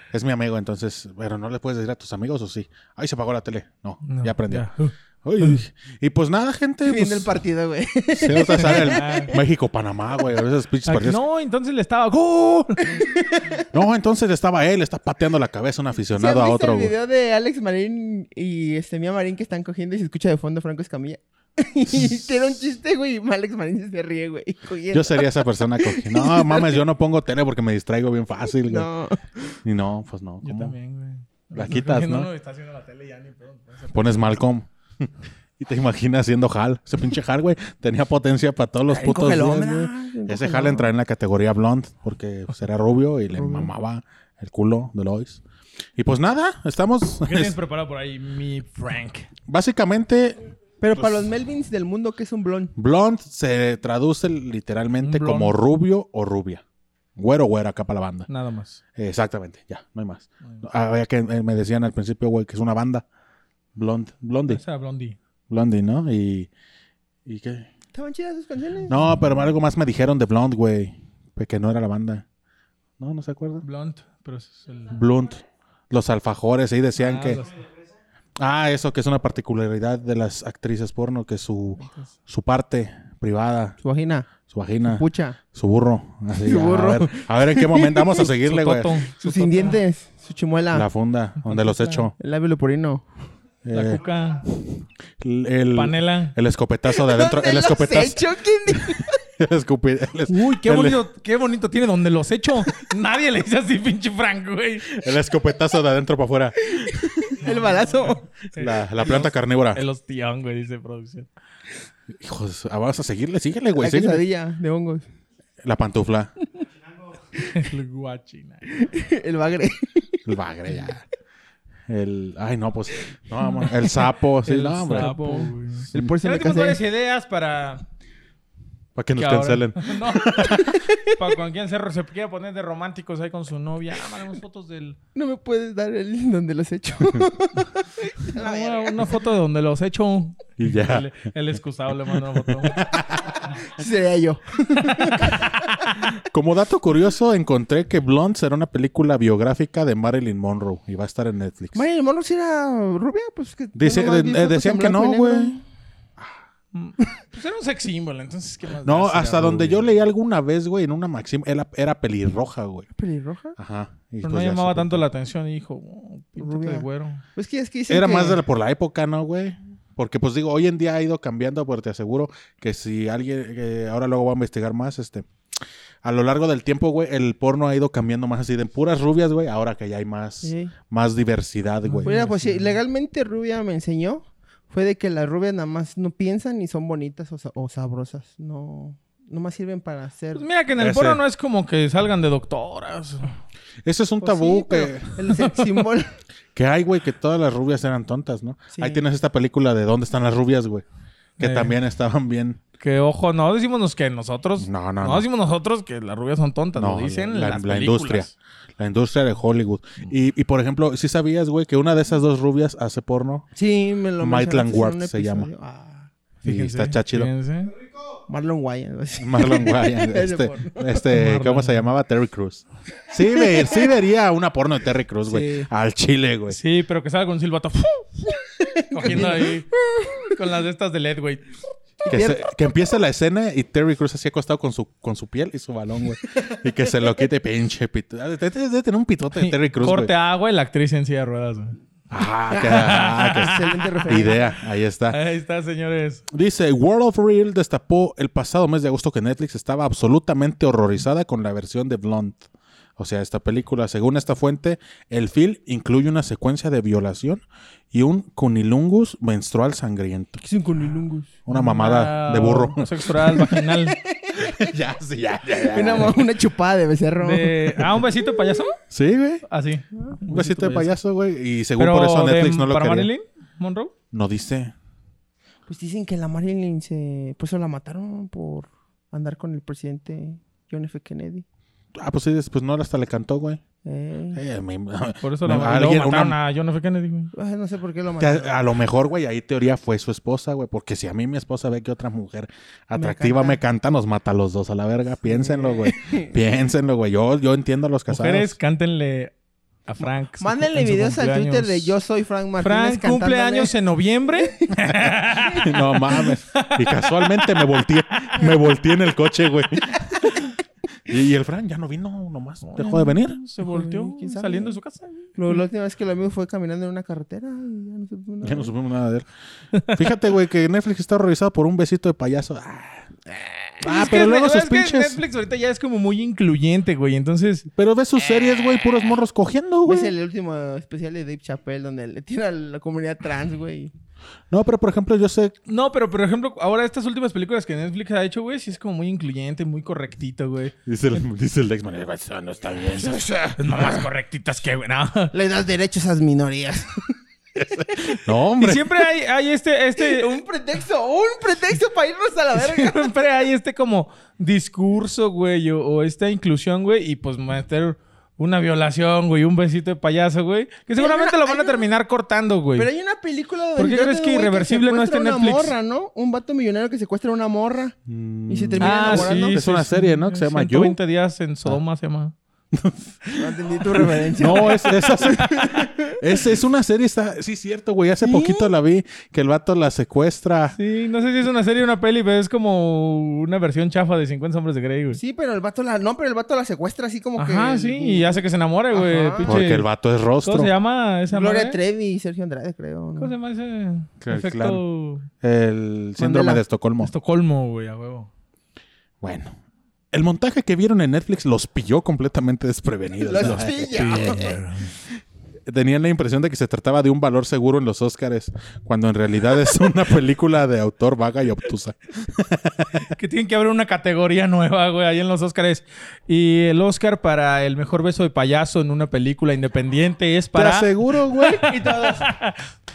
es mi amigo, entonces, pero no le puedes decir a tus amigos o sí. Ay, se apagó la tele. No, No, ya aprendió. ya. Ay, y pues nada, gente. Viendo Pues, el partido, güey. sí, o sea, sale el México-Panamá, güey. Esos pinches Aquí, partidos. Ah. no, entonces le estaba. ¡Gol! No, entonces estaba él, está pateando la cabeza a un ¿Sí has aficionado a visto otro, el güey. video de Alex Marín y este Mía Marín que están cogiendo y se escucha de fondo Franco Escamilla? y te da un chiste, güey, y Alex Marín se ríe, güey. cogiendo. Yo sería esa persona que... No, mames, yo no pongo tele porque me distraigo bien fácil, güey. No. Y no, pues no. Yo ¿cómo? también, güey. La quitas, Viendo ¿no? uno que está haciendo la tele y ya ni pedo, no sé. Pones Malcolm. y te imaginas haciendo Hal. Ese pinche Hal, güey, tenía potencia para todos los Ay, putos cógelo, días, hombre, güey. ay, Ese cógelo. Hal entra en la categoría blonde porque pues, era rubio y le Rubio. mamaba el culo de Lois. Y pues nada, estamos... ¿Qué tienes preparado por ahí, mi Frank? Básicamente, Pero para los Melvins del mundo, que es un blon? blonde se traduce literalmente Un blonde. como rubio o rubia. Güero, güero, acá para la banda. Nada más. Exactamente, ya, no hay más. Había que, eh, me decían al principio, güey, que es una banda. Blonde, Blondie, Esa Blondie. Blondie, ¿no? Y, ¿y qué? ¿Estaban chidas sus canciones? No, pero algo más me dijeron de Blonde, güey. Pues Que no era la banda. No, no se acuerdan. Blond, pero ese es el. Blunt. Los alfajores, ahí decían Ah, que... los- Ah, eso que es una particularidad de las actrices porno, que su, su parte privada, Su vagina, su vagina, pucha, su burro. así, Su a burro. ver- A ver, en qué momento vamos a su seguirle, güey. toto, sus su sin tota, dientes, su chimuela, La funda, donde los echo. el labio leporino. La Eh, cuca, el, el- panela. el escopetazo de adentro. ¿Dónde El los escopetazo. echo? ¿Quién dijo? El escupi- el es- Uy, qué el- bonito, qué bonito tiene donde los echo. Nadie le dice así, pinche Frank, güey. El escopetazo de adentro para afuera. El balazo. La, la planta carnívora. El ostión, güey, dice producción. Hijos, ah, vamos a seguirle, síguele, güey. La síguele. quesadilla de hongos. La pantufla. El guachina. El bagre. El bagre, ya. El. Ay, no, pues. No, vamos. El sapo, sí, el no, hombre. sapo, güey. El por si Ya me le tengo varias casé. ideas para Para que nos que ahora- cancelen. no. Para con quien se, re- se quiera poner de románticos ahí con su novia. Ah, mandemos fotos del. No me puedes dar el donde los echo. Ah, Una, una foto de donde los echo. Y ya. El, el excusado le manda una foto. Sería yo. Como dato curioso, encontré que Blonde será una película biográfica de Marilyn Monroe y va a estar en Netflix. Marilyn Monroe si era rubia, pues que... Dice- yo nomás vi eh, fotos decían en que blanco no, y negro. güey. Pues era un sex símbolo, entonces, ¿qué más? No, da si era hasta donde rubio? yo leí alguna vez, güey, en una máxima, era, era pelirroja, güey. ¿Pelirroja? Ajá. Y Pero pues no ya llamaba se- tanto la atención, hijo. Oh, píntate Rubia. de güero. Pues que es que dicen Era que- más de la- por la época, ¿no, güey? Porque, pues digo, hoy en día ha ido cambiando, pero te aseguro que si alguien, que ahora luego voy a investigar más, este, a lo largo del tiempo, güey, el porno ha ido cambiando más así de puras rubias, güey, ahora que ya hay más, Sí. más diversidad, güey. Mira, pues sí, legalmente rubia me enseñó fue de que las rubias nada más no piensan ni son bonitas o, sa- o sabrosas. No, no más sirven para hacer... Pues mira que en el Ese. porno no es como que salgan de doctoras. Ese es un Pues sí, tabú que, pero El sex symbol. que hay, güey, que todas las rubias eran tontas, ¿no? Sí. Ahí tienes esta película de ¿Dónde están las rubias, güey? Que Eh. también estaban bien. pues, Que ojo, no decimos nos- que nosotros. No, no, No, no. decimos nosotros que las rubias son tontas. No, lo dicen la, las la películas. industria. La industria de Hollywood. Mm. Y, y, por ejemplo, si sabías, güey, que una de esas dos rubias hace porno? Sí, me lo Maitland mencionaste en Ward un se llama. episodio. Ah, y está chachido. fíjense. Marlon Wayans. algo así. Marlon Wayans. Ese este, porno. este Marlon. ¿cómo se llamaba? Terry Cruz. Sí, ve- sí vería una porno de Terry Cruz, güey. Sí. Al chile, güey. Sí, pero que salga con un silbato. Cogiendo ahí. con las de estas de LED, güey. Que, se- que empieza la escena y Terry Cruz así acostado con su, con su piel y su balón, güey. Y que se lo quite, pinche pito. Ah, Debe debe tener un pitote de Terry Cruz, Corte güey. agua y la actriz en silla de ruedas, güey. Ah, que- ah, que- Excelente referencia. idea. Ahí está. Ahí está, señores. Dice, World of Real destapó el pasado mes de agosto que Netflix estaba absolutamente horrorizada con la versión de Blonde. O sea, esta película, según esta fuente, el film incluye una secuencia de violación y un cunilungus menstrual sangriento. ¿Qué es un cunilungus? Una mamada de burro. Sexual, vaginal. ya, sí, ya, ya, ya. Una, mo- una chupada de becerro. De... Ah, un besito de payaso. Sí, güey. Así. Un besito de payaso, güey. Y según Pero por eso de- Netflix no lo ¿Para quería. Marilyn Monroe? No dice. Pues dicen que la Marilyn se... Por eso la mataron, por andar con el presidente John F. Kennedy. Ah, pues sí, después no, hasta le cantó, güey. Eh, Eh, me- Por eso me- la a luego alguien- mataron una- a John F. Kennedy, güey. ay, no sé por qué lo Que mataron. a, a lo mejor, güey, ahí teoría fue su esposa, güey. Porque si a mí mi esposa ve que otra mujer atractiva canta. me canta, nos mata a los dos a la verga. Piénsenlo, güey. Piénsenlo, güey. Yo, yo entiendo a los casados. Mujeres, cántenle a Frank. su- Mándenle en su videos al cumpleaños. Twitter de yo soy Frank Martínez Frank cumple años en noviembre. No mames. Y casualmente me volteé, me volteé en el coche, güey. Y, y el Fran ya no vino nomás. Dejó de venir. Se volteó ¿Quién sabe? saliendo de su casa. Lo- la última vez que lo vi fue caminando en una carretera y ya no supe nada. Ya no supimos nada de él. Fíjate, güey, que Netflix está horrorizado por un besito de payaso. Ah, Ah, Es pero que- luego es sus que pinches. Netflix ahorita ya es como muy incluyente, güey. Entonces, Pero ves sus series, güey, puros morros cogiendo, Pues Es güey. el último especial de Dave Chappelle donde le tira a la comunidad trans, güey. No, pero por ejemplo, yo sé. no, pero por ejemplo, ahora estas últimas películas que Netflix ha hecho, güey, sí es como muy incluyente, muy correctito, güey. Dice el, dice el Dexman, "Eh, eso no está bien. Ah, No más correctitas que, güey. no. Le das derechos a esas minorías. No, Y hombre. siempre hay, hay este, este, un pretexto, un pretexto para irnos a la verga. siempre hay este como discurso, güey, o, o esta inclusión, güey, y pues meter una violación, güey, un besito de payaso, güey, que seguramente una- lo van hay a una- terminar cortando, güey. Pero hay una película donde ¿Por qué trata crees de que un güey Irreversible no está en secuestra Netflix? Una morra, ¿no? Un vato millonario que secuestra a una morra y se termina Ah, enamorando. sí, Es una serie, ¿no? Que se llama You. Ah. 20 días en Sodoma se llama. No entendí tu referencia. No, es, es, así. es, es una serie, está, sí, cierto, güey. Hace poquito la vi que el vato la secuestra. Sí, no sé si es una serie o una peli, pero es como una versión chafa de 50 hombres de Grey, güey. Sí, pero el vato la no, pero el vato la secuestra así como que Ajá, sí, y hace que se enamore, güey. Ajá. pinche- Porque el vato es ¿Cómo rostro. se llama esa Gloria madre? Trevi y Sergio Andrade, creo. ¿no? ¿Cómo se llama ese Que- efecto claro. El síndrome Mandela. de Estocolmo. Estocolmo, güey, a huevo? Bueno. El montaje que vieron en Netflix los pilló completamente desprevenidos. Los ¿no? pilla. Tenían la impresión de que se trataba de un valor seguro en los Óscares, cuando en realidad es una película de autor vaga y obtusa. que tienen que abrir una categoría nueva, güey, ahí en los Óscares. Y el Óscar para el mejor beso de payaso en una película independiente es para... Te aseguro, güey. y,